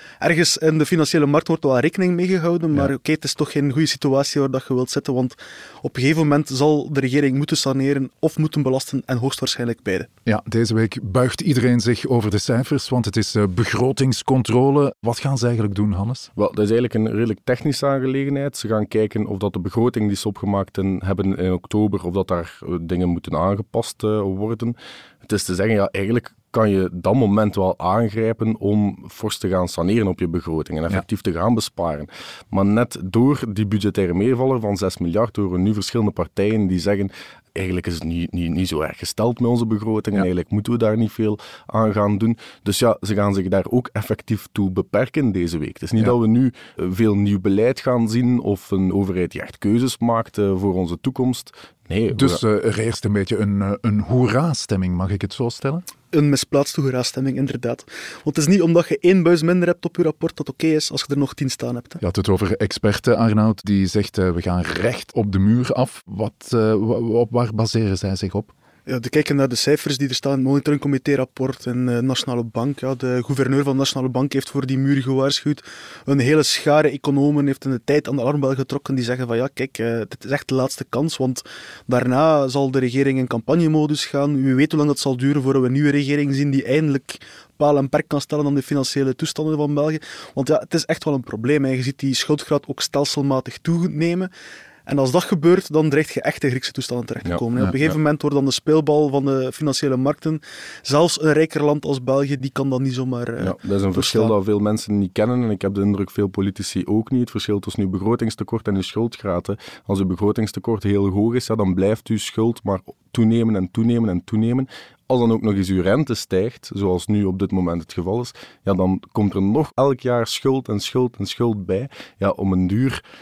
ergens in de financiële markt wordt wel rekening mee gehouden, maar ja. oké, het is toch geen goede situatie waar dat je wilt zitten, want op een gegeven moment zal de regering moeten saneren of moeten belasten en hoogstwaarschijnlijk beide. Ja, deze week buigt iedereen zich over de cijfers, want het is uh, begrotingscontrole. Wat gaan ze eigenlijk doen, Hannes? Wel, dat is eigenlijk een redelijk technische aangelegenheid. Ze gaan kijken of dat de begroting die ze opgemaakt hebben in oktober, of dat daar uh, dingen moeten aangepast uh, worden. Het is te zeggen, ja, eigenlijk kan je dat moment wel aangrijpen om fors te gaan saneren op je begroting en effectief ja. te gaan besparen. Maar net door die budgettaire meevaller van 6 miljard horen nu verschillende partijen die zeggen eigenlijk is het niet, niet, niet zo erg gesteld met onze begroting en eigenlijk moeten we daar niet veel aan gaan doen. Dus ja, ze gaan zich daar ook effectief toe beperken deze week. Het is niet ja. dat we nu veel nieuw beleid gaan zien of een overheid die echt keuzes maakt voor onze toekomst. Nee, dus uh, er heerst een beetje een, een hoera-stemming, mag ik het zo stellen? Een misplaatste hoera-stemming, inderdaad. Want het is niet omdat je één buis minder hebt op je rapport dat oké is als je er nog tien staan hebt. Hè. Je had het over experten, Arnoud, die zegt uh, we gaan recht op de muur af. Wat, uh, waar baseren zij zich op? Ja, te kijken naar de cijfers die er staan het monitoringcomité-rapport en de Nationale Bank. Ja, de gouverneur van de Nationale Bank heeft voor die muur gewaarschuwd. Een hele schare economen heeft in de tijd aan de alarmbel getrokken die zeggen van ja, kijk, uh, dit is echt de laatste kans, want daarna zal de regering in campagnemodus gaan. U weet hoe lang dat zal duren voor we een nieuwe regering zien die eindelijk paal en perk kan stellen aan de financiële toestanden van België. Want ja, het is echt wel een probleem. Je ziet die schuldgraad ook stelselmatig toenemen. En als dat gebeurt, dan dreigt je echt in Griekse toestanden terecht te komen. Ja, op een gegeven moment wordt dan de speelbal van de financiële markten, zelfs een rijker land als België, die kan dat niet zomaar uh, Ja, dat is een verschil dat veel mensen niet kennen en ik heb de indruk veel politici ook niet. Het verschil tussen uw begrotingstekort en uw schuldgraad. Als uw begrotingstekort heel hoog is, ja, dan blijft uw schuld maar toenemen en toenemen en toenemen. Als dan ook nog eens uw rente stijgt, zoals nu op dit moment het geval is, ja, dan komt er nog elk jaar schuld en schuld en schuld bij. Ja, om een duur